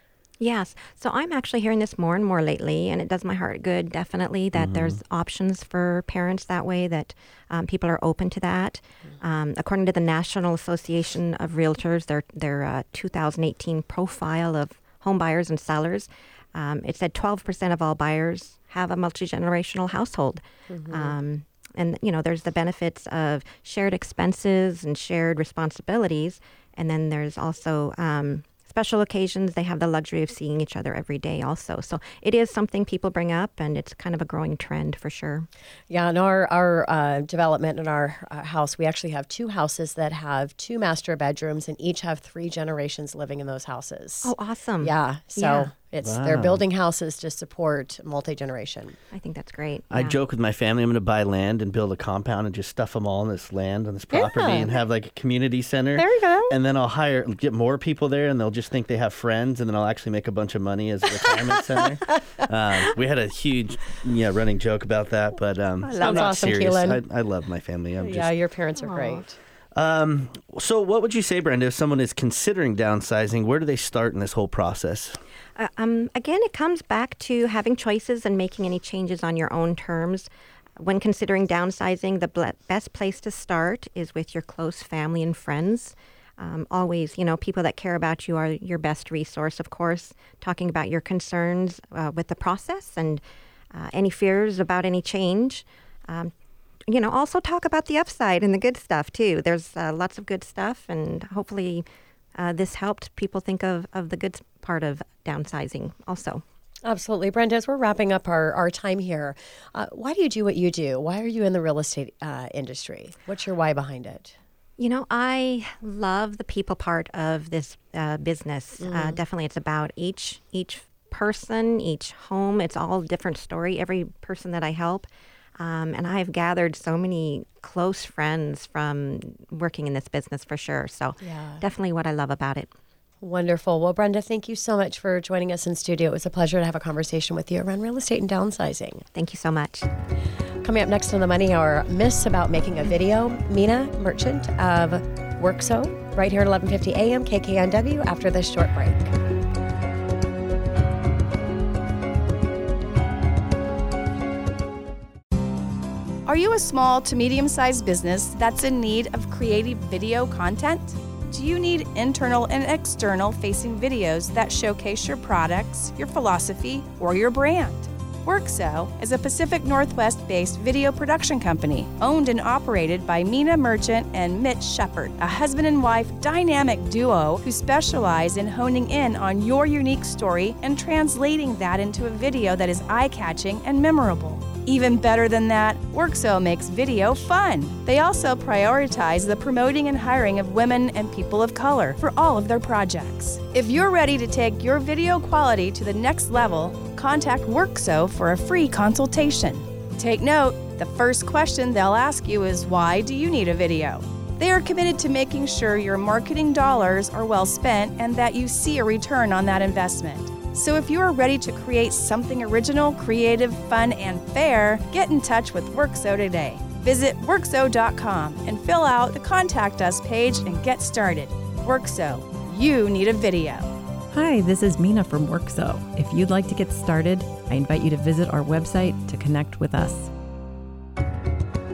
Yes. So I'm actually hearing this more and more lately, and it does my heart good, definitely, that there's options for parents that way, that um, people are open to that. Um, according to the National Association of Realtors, their, their uh, 2018 profile of home buyers and sellers, um, it said 12% of all buyers have a multi generational household. Um, and, you know, there's the benefits of shared expenses and shared responsibilities. And then there's also um, special occasions, they have the luxury of seeing each other every day also. So it is something people bring up, and it's kind of a growing trend for sure. Yeah, in our our uh, development in our uh, house, we actually have two houses that have two master bedrooms, and each have three generations living in those houses. Oh, awesome. yeah. So Yeah. it's they're building houses to support multi generation. I think that's great. I joke with my family, I'm going to buy land and build a compound and just stuff them all on this land, on this property, Yeah. and have like a community center. There you go. And then I'll hire, get more people there, and they'll just think they have friends, and then I'll actually make a bunch of money as a retirement center. Um, we had a huge, yeah, running joke about that, but um, I'm not awesome, serious. Keelan. I, I love my family. I'm yeah, just. your parents are great. Um, so, what would you say, Brenda, if someone is considering downsizing? Where do they start in this whole process? Uh, um, again, it comes back to having choices and making any changes on your own terms. When considering downsizing, the ble- best place to start is with your close family and friends. Um, always, you know, people that care about you are your best resource, of course. Talking about your concerns uh, with the process and uh, any fears about any change. Um, you know, also talk about the upside and the good stuff too. There's uh, lots of good stuff, and hopefully, uh, this helped people think of, of the good part of downsizing also. Absolutely, Brenda. As we're wrapping up our, our time here, uh, why do you do what you do? Why are you in the real estate uh, industry? What's your why behind it? You know, I love the people part of this uh, business. Uh, definitely, it's about each each person, each home. It's all a different story. Every person that I help, um, and I've gathered so many close friends from working in this business for sure. So, Yeah. definitely what I love about it. Wonderful. Well, Brenda, thank you so much for joining us in studio. It was a pleasure to have a conversation with you around real estate and downsizing. Thank you so much. Coming up next on the Money Hour, myths about making a video. Meena Merchant of Werxo, right here at 11:50 a.m. KKNW. After this short break. Are you a small to medium sized business that's in need of creative video content? Do you need internal and external facing videos that showcase your products, your philosophy, or your brand? Werxo is a Pacific Northwest based video production company owned and operated by Meena Merchant and Mitch Shepard, a husband and wife dynamic duo who specialize in honing in on your unique story and translating that into a video that is eye catching and memorable. Even better than that, Werxo makes video fun. They also prioritize the promoting and hiring of women and people of color for all of their projects. If you're ready to take your video quality to the next level, contact Werxo for a free consultation. Take note, the first question they'll ask you is why do you need a video? They are committed to making sure your marketing dollars are well spent and that you see a return on that investment. So if you are ready to create something original, creative, fun, and fair, get in touch with Werxo today. Visit Werxo.com and fill out the Contact Us page and get started. Werxo, you need a video. Hi, this is Meena from Werxo. If you'd like to get started, I invite you to visit our website to connect with us.